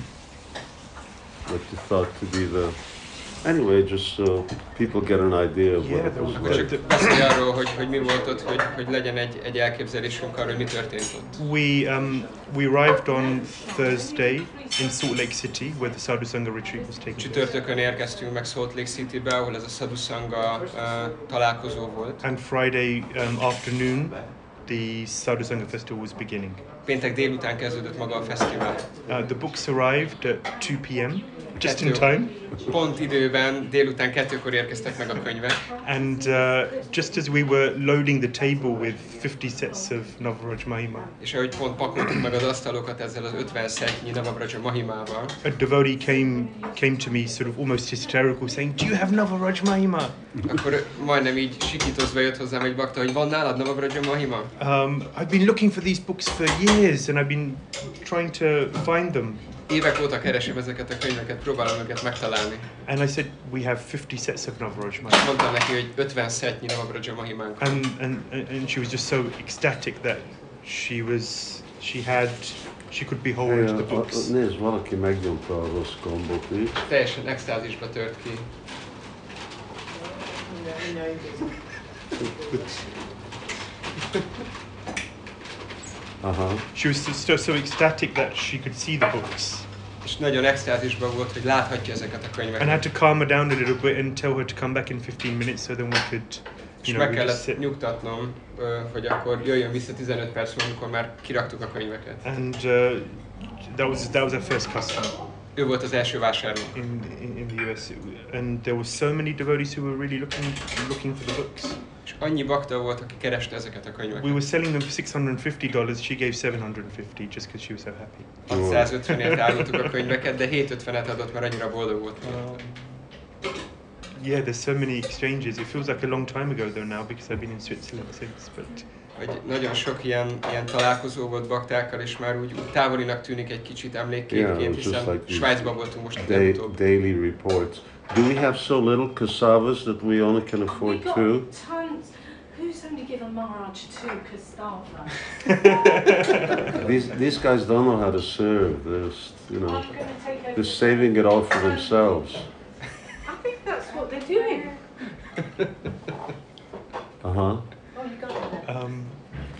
what you thought to be the. Anyway, just so people get an idea of what Yeah, it there was was- like. Csak beszélj arról, hogy, hogy mi volt ott, hogy, hogy legyen egy, egy elképzelésünk arról, hogy mi történt ott. We um, we arrived on Thursday in Salt Lake City, where the Sadhu Sangha retreat was taking place. Csütörtökön érkeztünk meg Salt Lake Citybe, ahol ez a Sadhusanga uh, találkozó volt. And Friday um, afternoon, the Sadhu Sangha festival was beginning. Péntek délután kezdődött maga a fesztivál. Uh, the books arrived at 2 p.m. just in Kettő. time. Pont időben, délután kettőkor érkeztek meg a könyvek, And uh, just as we were loading the table with 50 sets of Navaraj Mahima, és ahogy pont pakoltuk meg az asztalokat ezzel az 50 szegnyi Navabracsa Mahimával, a devotee came came to me, sort of almost hysterical, saying, "Do you have Navaraj Mahima?" akkor ő majdnem így sikítozva jött hozzám egy bakta, hogy van nálad Navabracsa Mahima? Um, I've been looking for these books for years, and I've been trying to find them. Évek óta keresem ezeket a könyveket, próbálom őket megtalálni. And I said, "We have 50 sets of Navaraj Mahima." Mondtam neki, hogy 50 szegnyi Navabracsa Mahimánk. van. And, and and- and she was just so ecstatic that she was she had she could behold Hey, the uh, books. Nézd, valaki megnyomta a rossz gombot itt. Teljesen extázisba tört ki. Aha. She was so, so ecstatic that she could see the books. És nagyon extázisban volt, hogy láthatja ezeket a And I had könyveket. to calm her down a little bit and tell her to come back in 15 minutes so then we could, És you know, meg we just kellett sit. nyugtatnom, ö, hogy akkor jöjjön vissza 15 perc múlva, amikor már kiraktuk a könyveket. And uh, that was that was our first customer Ő volt az első vásárló. in, in in the US. And there were so many devotees who were really looking looking for the books. És annyi bakta volt, aki kereste ezeket a We könyveket. were selling them for $650. She gave 750 just because she was so happy. 650-ért árultuk a könyveket, de 750-et adott, mert annyira boldog volt. Um, yeah, there's so many exchanges. It feels like a long time ago though now because I've been in Switzerland since. But Hogy nagyon sok ilyen, ilyen találkozó volt baktákkal, és már úgy, úgy távolinak tűnik egy kicsit emlékképként, Yeah, it's just hiszen like these Svájcban voltunk most Day, legutóbb. daily reports. Do we have so little cassavas that we only can We afford got two? tons. Who's only given Maharaj two cassava? These these guys don't know how to serve. They're s- you know I'm going to take over. they're saving it all for themselves. I think that's what they're doing. Uh huh. Oh, you got it. then. um,